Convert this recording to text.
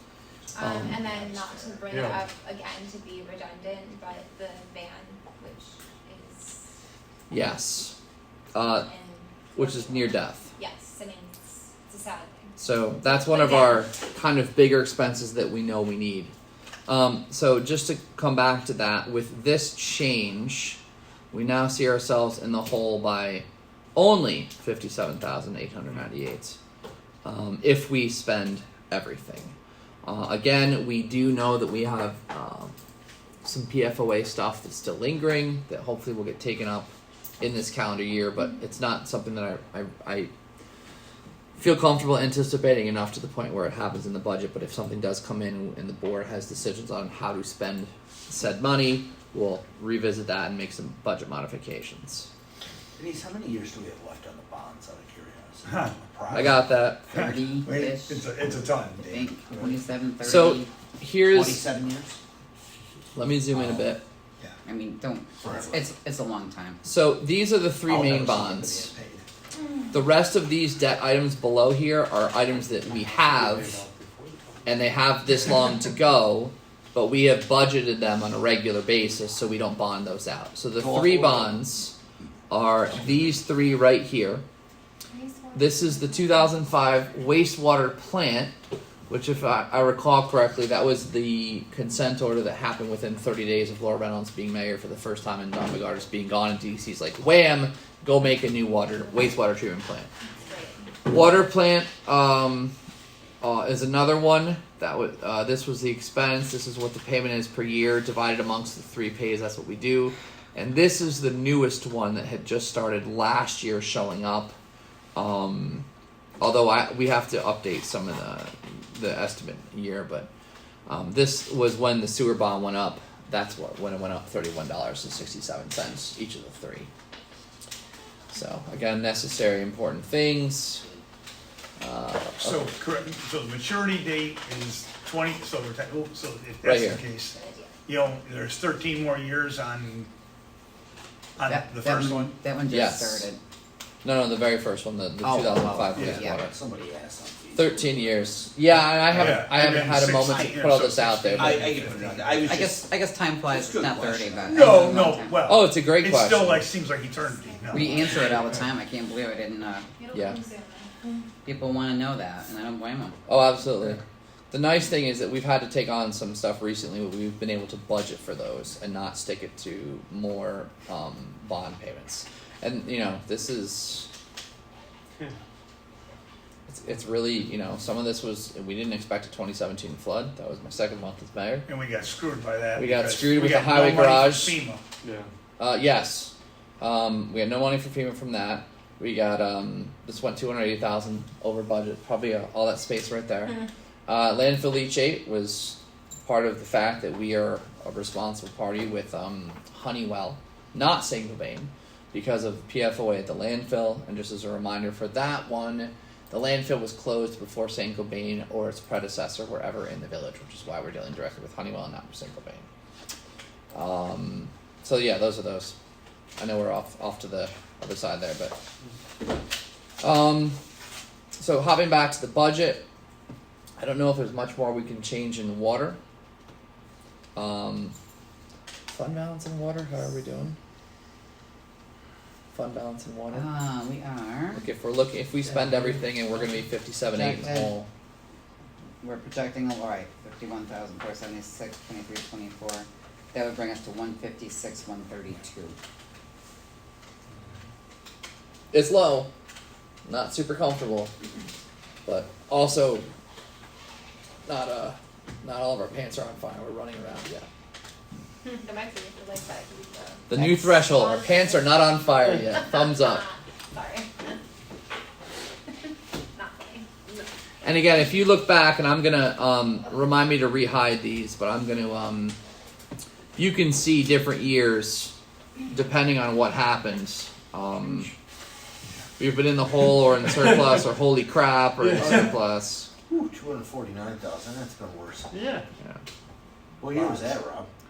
Um, Um, and then not to bring yeah. it up again to be redundant, but the van, which is Yes. Uh, in, which is near death. yes, I mean, it's, it's a sad thing. So that's one of our kind of bigger expenses that we know we need. Um, so just to come back to that, with this change, we now see ourselves in the hole by only fifty-seven thousand eight hundred ninety-eight. Um, if we spend everything, uh, again, we do know that we have uh, some PFOA stuff that's still lingering that hopefully will get taken up in this calendar year, but it's not something that I, I, I feel comfortable anticipating enough to the point where it happens in the budget. But if something does come in and the board has decisions on how to spend said money, we'll revisit that and make some budget modifications. Denise, how many years do we have left on the bonds out of curiosity? I got that. Thirty-ish. Wait, It's a, it's a ton, I Dan. think twenty-seven, thirty. So here's. Twenty-seven years? Let me zoom in a bit. I mean, don't. It's, Forever. it's it's a long time. So these are the three I'll main never see anybody bonds. get paid. The rest of these debt items below here are items that we have, and they have this long to go, but we have budgeted them on a regular basis, so we don't bond those out. So the three bonds are these three right here. This is the 2005 wastewater plant, which, if I, I recall correctly, that was the consent order that happened within 30 days of Laura Reynolds being mayor for the first time and Don McGardis being gone. And DC's like, wham, go make a new water wastewater treatment plant. Right. Water plant um, uh, is another one. That was uh, this was the expense. This is what the payment is per year divided amongst the three pays. That's what we do. And this is the newest one that had just started last year showing up. Um, although I we have to update some of the the estimate year, but um, this was when the sewer bond went up. That's what when it went up thirty one dollars and sixty seven cents each of the three. So again, necessary important things. Uh, So, correct, so the maturity date is twenty, so we're, ta- oh, so if Right that's the here. case, Good idea. you know, there's thirteen more years on, on That, Uh, the that first one. That one just Yes. started. no, no, the very first one, the, the Oh, 2005 yeah, wastewater. yeah. Somebody asked something. Thirteen years. Yeah, and I haven't, Yeah, I haven't and had a then moment to 16, put all so this out there. 16. but- I, I get it, I was I just, guess I guess time It's a flies. good It's not question. thirty, but that was No, a long no, time. well. Oh, it's a great It question. still like, seems like eternity, no. We answer it all the time. I can't believe I didn't. Uh, It'll Yeah. come soon. people want to know that, and I don't blame them. Oh, absolutely. The nice thing is that we've had to take on some stuff recently, but we've been able to budget for those and not stick it to more um, bond payments. And you know, this is. Hmm. Yeah. It's, it's really you know some of this was we didn't expect a 2017 flood that was my second month as mayor And we got screwed by that. We got because screwed we with the got no highway money for garage. FEMA. Yeah. Uh, yes. Um, we had no money for FEMA from that. We got um, this went two hundred eighty thousand over budget. Probably uh, all that space right there. Uh, landfill leachate was part of the fact that we are a responsible party with um, Honeywell, not Saint-Gobain, because of PFOA at the landfill. And just as a reminder for that one, the landfill was closed before Saint-Gobain or its predecessor were ever in the village, which is why we're dealing directly with Honeywell and not with Saint-Gobain. Um, so yeah, those are those. I know we're off off to the other side there, but um, so hopping back to the budget, I don't know if there's much more we can change in water. Um, fund balance in water. How are we doing? Fund balance in water. Ah, we are. Look, if we're looking, if we spend everything and we're gonna be fifty-seven eight in the hole, We're projecting a right fifty-one thousand four seventy-six twenty-three twenty-four. That would bring us to one fifty-six one thirty-two. it's low, not super comfortable, but also not uh not all of our pants are on fire. We're running around yet. That might be if you like that. you could, uh, The new That's- threshold. Our pants are not on fire yet. Thumbs up. Sorry. Not funny. No. And again, if you look back, and I'm gonna um, remind me to rehide these, but I'm gonna um, you can see different years depending on what happens. Um, we've been in the hole or in surplus or holy crap or in surplus. ooh, two hundred and forty-nine thousand, that's been worse. Yeah. Yeah. What year was that, Rob?